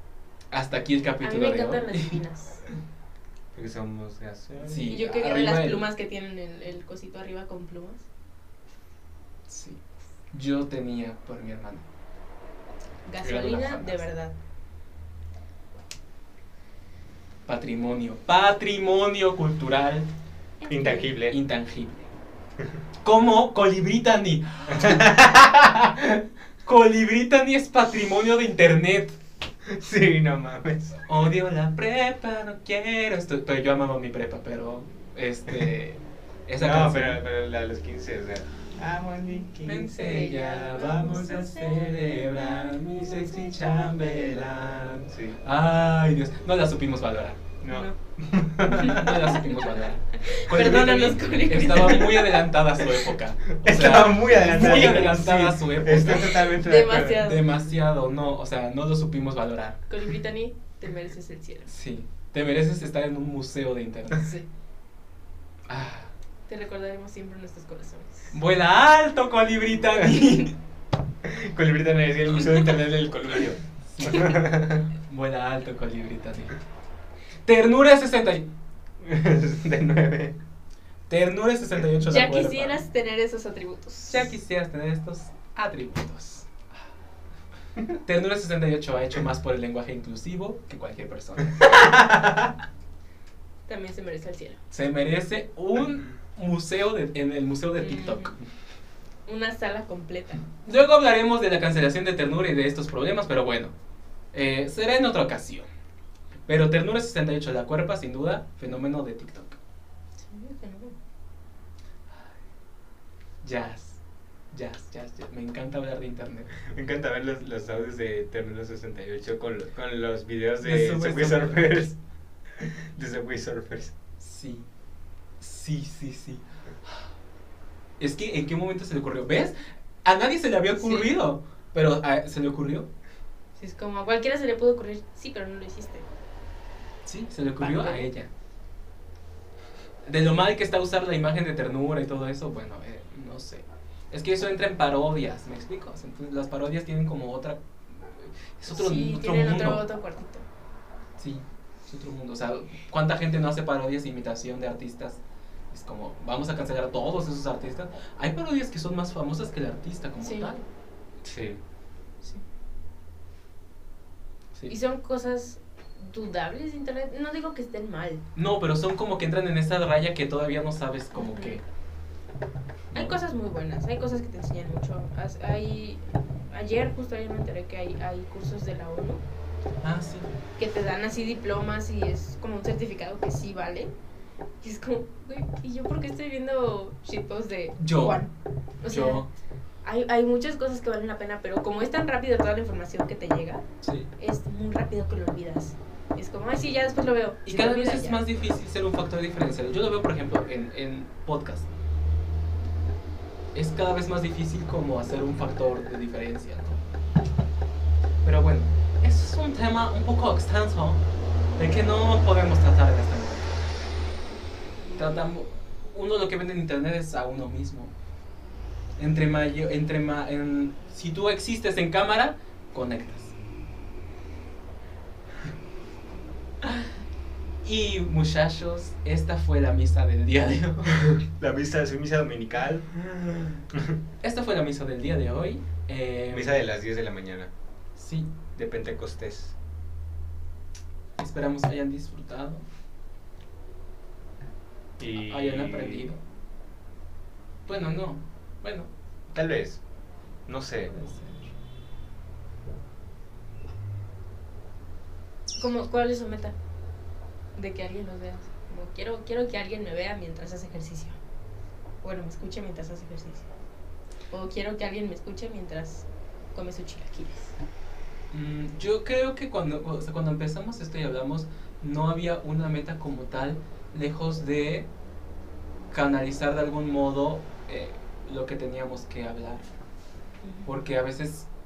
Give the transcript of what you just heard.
hasta aquí el A mí capítulo me de encantan las hoy. divinas. Porque somos gaseosos. Sí. Y yo quería ver arriba las el- plumas que tienen el, el cosito arriba con plumas. Sí. Yo tenía por mi hermana. Gasolina jamás. de verdad. Patrimonio. Patrimonio cultural Intangible. intangible. Como Colibritani. Colibritani es patrimonio de internet. Sí, no mames. Odio la prepa, no quiero esto. Pero yo amaba mi prepa, pero este. Esa no, canción. pero, pero la de los 15, o sea. Vamos, mi 15, ya vamos a celebrar mi sexy chambelán. Sí. Ay, Dios. No la supimos valorar. No. No. No la supimos valorar. Perdónanos, Colibritani Colibritani. Estaba muy adelantada a su época. O sea, Estaba muy adelantada. muy adelantada a su época. Estoy totalmente de acuerdo. Demasiado. Demasiado, no. O sea, no lo supimos valorar. Colibritani, te mereces el cielo. Sí. Te mereces estar en un museo de internet. Sí. Ah. Te recordaremos siempre en nuestros corazones. Vuela alto, Colibritani. Colibrita me decía el museo de internet del columbio. Vuela alto, Colibritani. Ternura 60. y- de 9. Ternura 68 la Ya puedo quisieras reparar. tener esos atributos. Ya quisieras tener estos atributos. Ternura 68 ha hecho más por el lenguaje inclusivo que cualquier persona. También se merece el cielo. Se merece un museo de- en el museo de TikTok. Una sala completa. Luego hablaremos de la cancelación de Ternura y de estos problemas, pero bueno, eh, será en otra ocasión. Pero Ternura 68 la cuerpa, sin duda, fenómeno de TikTok. Jazz, jazz, jazz, jazz. Me encanta hablar de internet. Me encanta ver los, los audios de Terminal 68 con, lo- con los videos de, De Subway Subway Surfers. Surfers. De Subway Surfers. Sí, sí, sí, sí. Es que, ¿en qué momento se le ocurrió? ¿Ves? A nadie se le había Sí. ocurrido, pero ah, se le ocurrió. Sí, es como a cualquiera se le pudo ocurrir. Sí, pero no lo hiciste. Sí, se le ocurrió Vale. a ella. De lo mal que está usar la imagen de ternura y todo eso, bueno, eh, no sé. Es que eso entra en parodias, ¿me explico? Entonces, las parodias tienen como otra... Es otro, sí, otro tienen mundo. otro, otro cuartito. Sí, es otro mundo. O sea, ¿cuánta gente no hace parodias e imitación de artistas? Es como, vamos a cancelar a todos esos artistas. Hay parodias que son más famosas que el artista como Sí. tal. Sí. Sí. Sí. Y son cosas dudables de internet. No digo que estén mal. No, pero son como que entran en esa raya que todavía no sabes como Ujú. que... Hay ¿no? cosas muy buenas, hay cosas que te enseñan mucho. As- Hay, ayer, justo ayer me enteré que hay, hay cursos de la ONU Ah, sí. que te dan así diplomas y es como un certificado que sí vale. Y es como, güey, ¿y yo por qué estoy viendo shitposts de Yo. Juan? O sea, Yo, hay, hay muchas cosas que valen la pena, pero como es tan rápido toda la información que te llega, sí. es muy rápido que lo olvidas. Es como, ay, sí, ya después lo veo. Y Se cada te vez olvida es ya. más difícil ser un factor diferencial. Yo lo veo, por ejemplo, en, en podcast. Es cada vez más difícil como hacer un factor de diferencia, ¿no? Pero bueno, eso es un tema un poco extenso de que no podemos tratar en este momento. Tratamos, uno lo que vende en internet es a uno mismo. Entre mayo, entre ma, en- si tú existes en cámara, conectas. Y muchachos, esta fue la misa del día de hoy. La misa de su misa dominical. Esta fue la misa del día de hoy. Eh, Misa de las 10 de la mañana. Sí, De Pentecostés. esperamos hayan disfrutado, Y... hayan aprendido. Bueno, no. Bueno, Tal vez. No sé. puede ser. Como, ¿Cuál es su meta? De que alguien los vea. Como, quiero, quiero que alguien me vea mientras hace ejercicio. Bueno, me escuche mientras hace ejercicio. O quiero que alguien me escuche mientras come sus chilaquiles. Mm, yo creo que cuando, o sea, cuando empezamos esto y hablamos, no había una meta como tal, lejos de canalizar de algún modo eh, lo que teníamos que hablar. Porque a veces